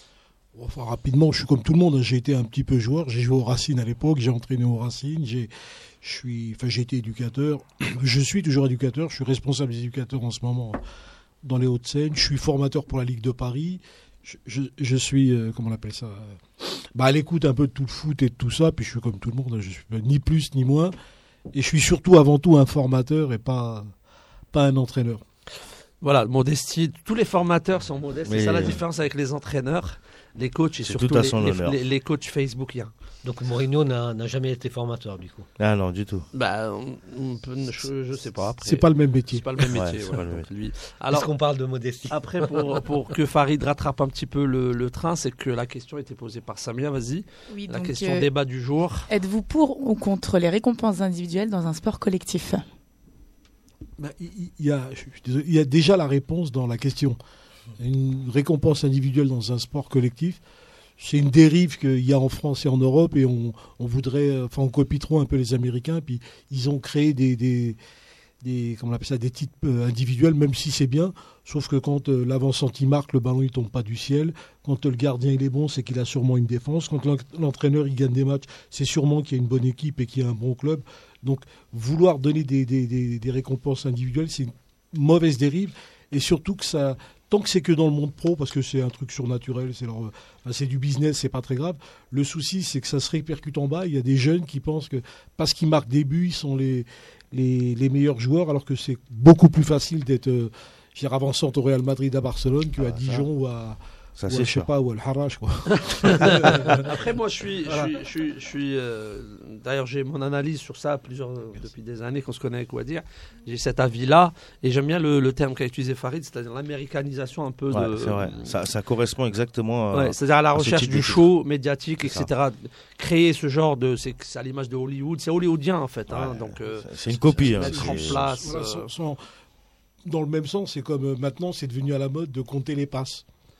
Enfin, rapidement, je suis comme tout le monde. hein. J'ai été un petit peu joueur. J'ai joué au Racing à l'époque. J'ai entraîné au Racing. J'ai, je suis, enfin, j'ai été éducateur. Je suis toujours éducateur. Je suis responsable des éducateurs en ce moment dans les Hauts-de-Seine. Je suis formateur pour la Ligue de Paris. Je, je, je suis, euh, comment on appelle ça euh, bah, À l'écoute un peu de tout le foot et de tout ça. Puis je suis comme tout le monde. hein. Je suis ni plus ni moins. Et je suis surtout, avant tout, un formateur et pas, pas un entraîneur. Voilà, modestie. Tous les formateurs sont modestes. C'est ça la différence avec les entraîneurs, les coachs et surtout tout à les, son les- honneur. les- les coachs Facebookiens. Donc Mourinho n'a jamais été formateur du coup. Ah non, du tout. Bah, on- on peut- je, je sais pas. C'est pas le même métier. c'est pas le même Ouais, métier. ouais, pas le donc même lui. Alors Alors qu'on parle de modestie. après, pour, pour que Farid rattrape un petit peu le, le train, c'est que la question était posée par Samia. Vas-y, Oui, la donc, question euh, débat du jour. Êtes-vous pour ou contre les récompenses individuelles dans un sport collectif? Bah, y, a, il y a déjà la réponse dans la question. Une récompense individuelle dans un sport collectif, c'est une dérive qu'il y a en France et en Europe et on, on voudrait, euh, enfin on copie un peu les Américains, puis ils ont créé des, des, comment on appelle ça, des titres euh, individuels, même si c'est bien, sauf que quand euh, l'avant-centre il marque, le ballon il tombe pas du ciel, quand le gardien il est bon, c'est qu'il a sûrement une défense, quand l'en- l'entraîneur il gagne des matchs, c'est sûrement qu'il y a une bonne équipe et qu'il y a un bon club. Donc vouloir donner des récompenses individuelles, c'est une mauvaise dérive. Et surtout que ça, tant que c'est que dans le monde pro, parce que c'est un truc surnaturel, c'est leur, enfin, c'est du business, c'est pas très grave. Le souci, c'est que ça se répercute en bas. Il y a des jeunes qui pensent que parce qu'ils marquent des buts, ils sont les, les, les meilleurs joueurs, alors que c'est beaucoup plus facile d'être euh, avant-centre au Real Madrid à Barcelone qu'à Ah, ça. Dijon ou à, Ça, c'est je sais sûr. pas, ou à El Harrach, quoi. Après, moi, je suis, je suis, je suis, je suis, euh, d'ailleurs, j'ai mon analyse sur ça plusieurs, depuis des années qu'on se connaît avec Wadir. J'ai cet avis-là, et j'aime bien le, le terme qu'a utilisé Farid, c'est-à-dire l'américanisation un peu Ouais, de. c'est vrai. Ça, ça correspond exactement à. Ouais, c'est-à-dire à la à recherche du show médiatique, ça. etc. Créer ce genre de, c'est c'est à l'image de Hollywood, c'est hollywoodien en fait. hein, donc euh, c'est une copie. hein, mettre en place. Voilà, euh, dans le même sens, c'est comme euh, maintenant, c'est devenu à la mode de compter les passes.